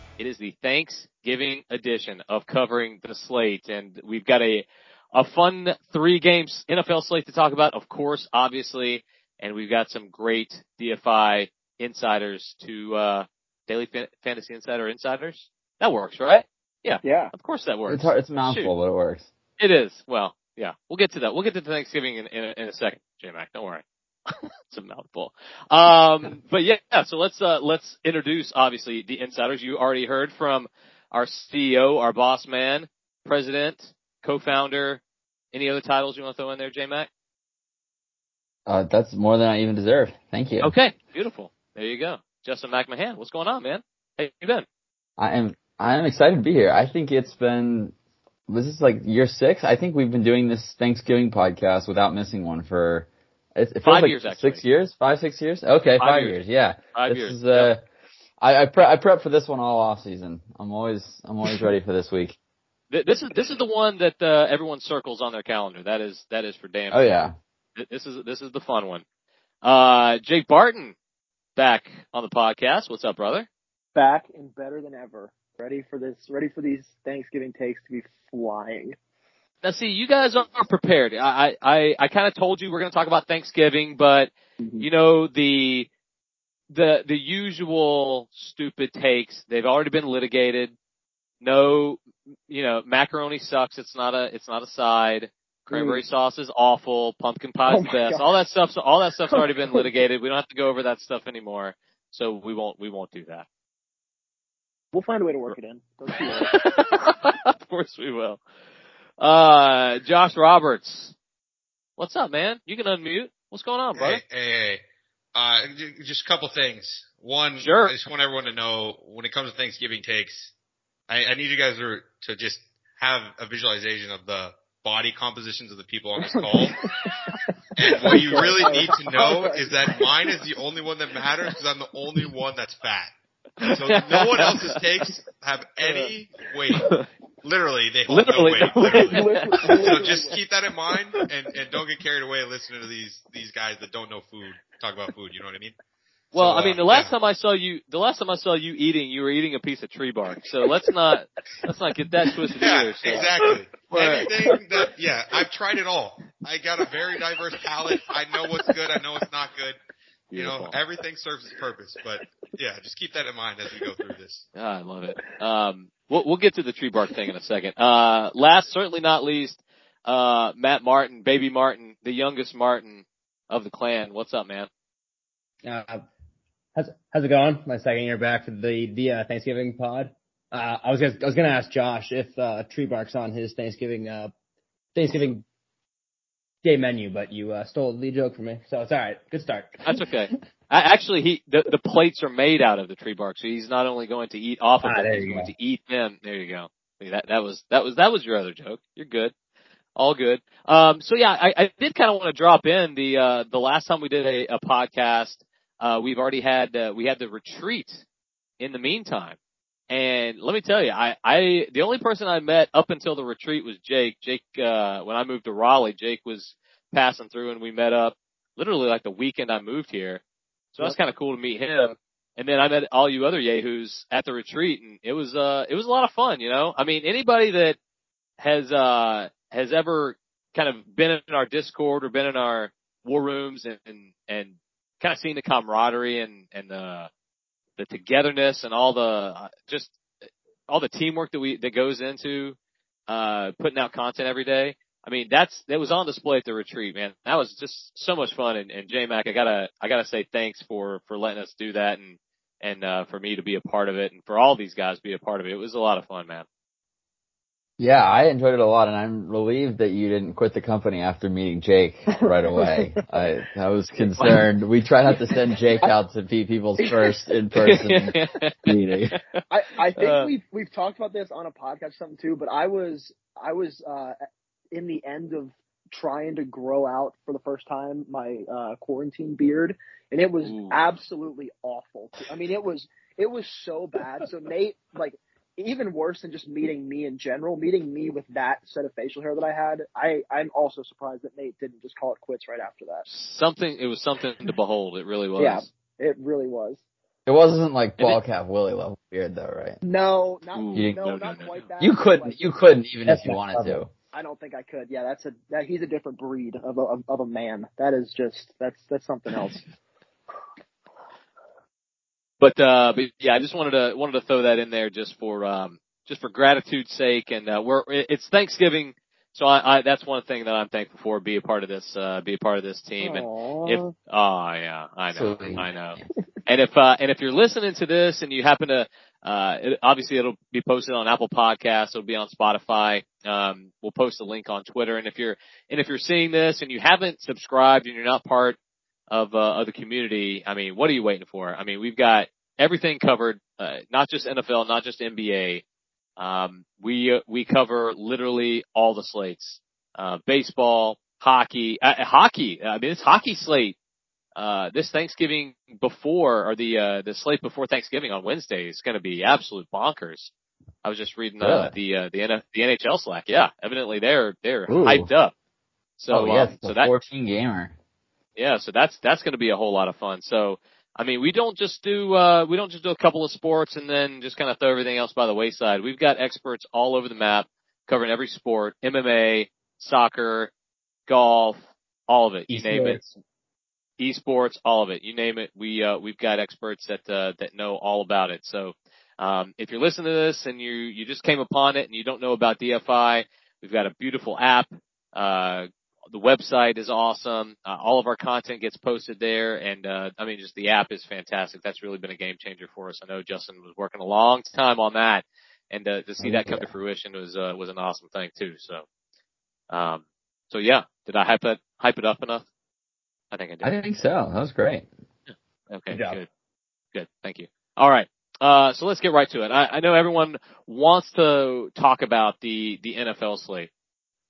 It is the Thanksgiving edition of Covering the Slate, and we've got a a fun three games NFL slate to talk about, of course, obviously, and we've got some great DFI insiders to uh, Daily Fan- Fantasy Insider insiders. That works, right? Yeah, Yeah. of course that works. It's hard, it's a Shoot. mouthful, but it works. It is. Well, yeah. We'll get to that. We'll get to Thanksgiving in, in, a, in a second, J Mac. Don't worry. it's a mouthful. Um, but yeah, so let's, uh, let's introduce obviously the insiders. You already heard from our CEO, our boss man, president, co-founder. Any other titles you want to throw in there, J Mac? Uh, that's more than I even deserve. Thank you. Okay. Beautiful. There you go. Justin McMahon. What's going on, man? Hey, you been? I am I am excited to be here. I think it's been this is like year six. I think we've been doing this Thanksgiving podcast without missing one for it, it feels Five like years, actually. six years, five six years. Okay, Five five, years. years. Yeah, Five this years. is uh, I I, pre- I prep for this one all off season. I'm always I'm always ready for this week. This is, this is the one that, uh, everyone circles on their calendar. That is, that is for damn Oh yeah, This is this is the fun one. Uh, Jake Barton back on the podcast. What's up, brother? Back and better than ever. Ready for this, ready for these Thanksgiving takes to be flying. Now, see, you guys aren't prepared. I I I kind of told you we're going to talk about Thanksgiving, but mm-hmm. you know the the the usual stupid takes. They've already been litigated. No, you know, macaroni sucks. It's not a it's not a side. Cranberry mm. sauce is awful. Pumpkin pie Oh is the best. God. All that stuff's all that stuff's already been litigated. We don't have to go over that stuff anymore. So we won't we won't do that. We'll find a way to work it in. Don't you worry. of course we will. Uh, Josh Roberts. What's up, man? You can unmute. What's going on, brother? Hey, hey, hey. Uh, just a couple things. One, Sure. I just want everyone to know when it comes to Thanksgiving takes, I, I need you guys to, to just have a visualization of the body compositions of the people on this call. and what you really need to know is that mine is the only one that matters because I'm the only one that's fat. So no one else's takes have any weight. Literally, they hold Literally, no weight. Literally. weight. So just keep that in mind and, and don't get carried away listening to these these guys that don't know food talk about food. You know what I mean? Well, So, I mean, uh, the last yeah. time I saw you, the last time I saw you eating, you were eating a piece of tree bark. So let's not, let's not get that twisted Yeah, either. So. exactly. Right. Anything that yeah, I've tried it all. I got a very diverse palate. I know what's good. I know what's not good. You know, everything serves its purpose. But yeah, just keep that in mind as we go through this. Ah, I love it. Um, we'll, we'll get to the tree bark thing in a second. Uh, last, certainly not least, uh, Matt Martin, baby Martin, the youngest Martin of the clan. What's up, man? Uh, how's, how's it going? My second year back for the the uh, Thanksgiving pod. Uh, I was gonna, I was gonna ask Josh if uh, tree bark's on his Thanksgiving uh, Thanksgiving day menu, but you uh, stole the joke from me, so it's all right. Good start. That's okay. I, actually, he the, the plates are made out of the tree bark, so he's not only going to eat off of Ah, them, he's going go. to eat them. There you go. See, that that was that was that was your other joke. You're good. All good. Um, so yeah, I, I did kind of want to drop in the uh, the last time we did a, a podcast. Uh, we've already had uh, we had the retreat in the meantime, and let me tell you, I I the only person I met up until the retreat was Jake. Jake, uh, when I moved to Raleigh, Jake was passing through, and we met up literally like the weekend I moved here. So that's kind of cool to meet him. And then I met all you other yahoos at the retreat and it was, uh, it was a lot of fun, you know? I mean, anybody that has, uh, has ever kind of been in our Discord or been in our war rooms and, and, and kind of seen the camaraderie and, and the, the togetherness and all the, uh, just all the teamwork that we, that goes into, uh, putting out content every day. I mean, that's, that was on display at the retreat, man. That was just so much fun. And, and J Mac, I gotta, I gotta say thanks for, for letting us do that and, and, uh, for me to be a part of it and for all these guys to be a part of it. It was a lot of fun, man. Yeah, I enjoyed it a lot, and I'm relieved that you didn't quit the company after meeting Jake right away. I I was concerned. We try not to send Jake out to be people's first in person meeting. I, I think Uh, we've we've talked about this on a podcast or something too, but I was I was uh in the end of trying to grow out for the first time my uh quarantine beard and it was Ooh. absolutely awful. I mean it was it was so bad. So Nate like even worse than just meeting me in general, meeting me with that set of facial hair that I had, I I'm also surprised that Nate didn't just call it quits right after that. Something. It was something to behold. It really was. Yeah. It really was. It wasn't like ball cap Willie level beard though, right? No, not Ooh. You- no, no, not no, quite no. that. You couldn't. like, You couldn't even if you wanted to. I don't think I could. Yeah, that's a that he's a different breed of a of, of a man. That is just that's that's something else. But uh, but yeah, I just wanted to wanted to throw that in there just for um just for gratitude's sake, and uh, we're it's Thanksgiving, so I, I that's one thing that I'm thankful for. Be a part of this, uh, be a part of this team, and Aw. if oh yeah, I know, Sweet. I know. And if uh, and if you're listening to this and you happen to uh, it, obviously it'll be posted on Apple Podcasts, it'll be on Spotify. Um, we'll post a link on Twitter, and if you're and if you're seeing this and you haven't subscribed and you're not part of uh, of the community, I mean, what are you waiting for? I mean, we've got everything covered, uh, not just NFL, not just NBA. Um, we uh, we cover literally all the slates, uh, baseball, hockey, uh, hockey. I mean, it's hockey slate. Uh, this Thanksgiving before, or the, uh, the slate before Thanksgiving on Wednesday is going to be absolute bonkers. I was just reading, uh, the, uh, the, N- the NHL Slack. Yeah, evidently they're, they're Ooh. hyped up. So, oh yes, um, so that, 14 gamer. Yeah, so that's that's going to be a whole lot of fun. So, I mean, we don't just do uh we don't just do a couple of sports and then just kind of throw everything else by the wayside. We've got experts all over the map covering every sport, MMA, soccer, golf, all of it. You name it. Esports, all of it. You name it. We uh we've got experts that uh that know all about it. So, um if you're listening to this and you you just came upon it and you don't know about DFI, we've got a beautiful app. Uh the website is awesome. Uh, all of our content gets posted there, and uh, I mean, just the app is fantastic. That's really been a game changer for us. I know Justin was working a long time on that, and uh, to see Oh, that come to fruition was uh, was an awesome thing too. So, um, so yeah, did I hype it hype it up enough? I think I did. I think so. That was great. Okay, Good good. Good. Thank you. All right. Uh, so let's get right to it. I, I know everyone wants to talk about the, the NFL slate.